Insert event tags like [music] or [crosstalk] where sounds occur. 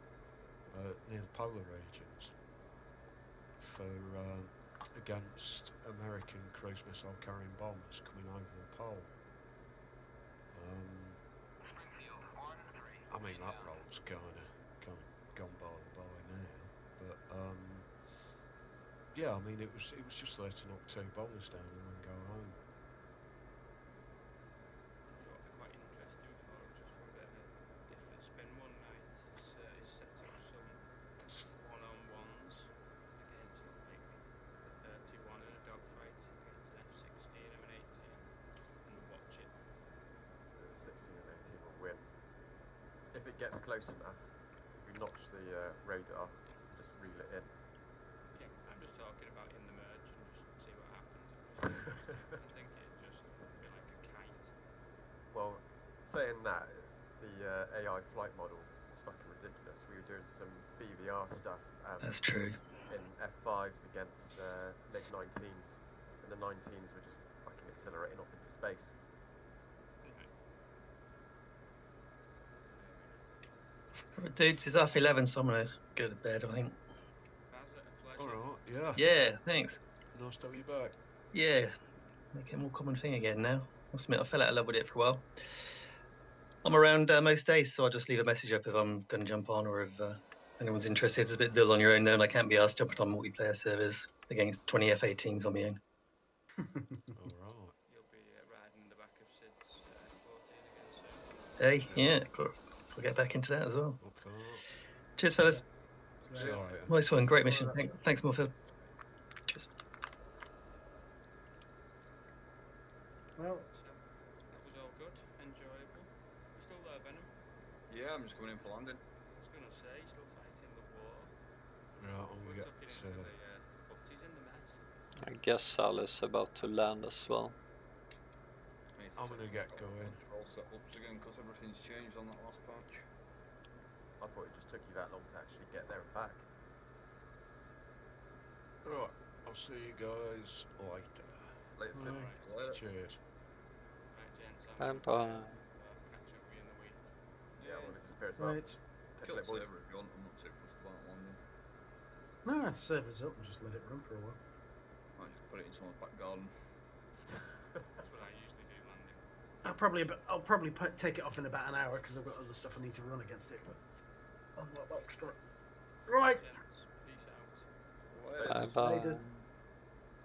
uh, near the polar regions, for uh, against American cruise missile carrying bombers coming over the pole. Um, I mean, that role's kind of kind of gone by the by now, but um, yeah, I mean, it was it was just there to knock two bombers down and then go home. Tell you what, they're quite interesting for just for a bit of a different spin one night. Is, uh, is set up some one-on-ones against like the 31 in a dogfight against an F-16 and an 18 and watch it. The 16 and 18 will win. If it gets close enough, we notch the uh, radar, just reel it in. Yeah, I'm just talking about in the merge and just see what happens. I just- I think it just would be like a kite. Well, saying that, the uh, AI flight model is fucking ridiculous. We were doing some BVR stuff um, That's true. in F5s against uh, MiG 19s, and the 19s were just fucking accelerating off into space. Dudes, it's half 11, so I'm gonna go to bed, I think. Baz, a All pleasure. right, yeah. Yeah, thanks. Nice to have you back. Yeah, make it a more common thing again now. I must admit, I fell out of love with it for a while. I'm around uh, most days, so I'll just leave a message up if I'm going to jump on or if uh, anyone's interested. It's a bit dull on your own, though, and I can't be asked to jumping on multiplayer servers against 20 F-18s on my own. [laughs] All right. You'll be uh, riding the back of Sid's uh, 14 again soon. Hey, yeah, cool. We'll get back into that as well. Up for that. Cheers, fellas. See you Right. Nice one, great mission. Thanks, Morpho. Cheers. Well, So, that was all good, enjoyable. You still there, Venom? Yeah, I'm just coming in for landing. I was going to say, you still fighting the war. Right, I'm gonna get. into Uh, the uh, butties in the mess. I guess Sal is about to land as well. I need to I'm gonna get control going. Control setups again because everything's changed on that last patch. I thought it just took you that long to actually get there and back. right, I'll see you guys later. Later, Sid. Alright. Later. Cheers. Right, gents, I'm Bye gonna bye. uh, catch up with you in the week. Yeah, I wanted to as well. right. Catch you Kill later, the boys. server if you want. I'm not too fussed about landing. No, servers up and just let it run for a while. Might just put it in someone's back garden. That's what I usually do, landing. I'll probably, I'll probably put, take it off in about an hour because I've got other stuff I need to run against it. But I'm not extra. Right. Peace out. Later. Bye bye. Later.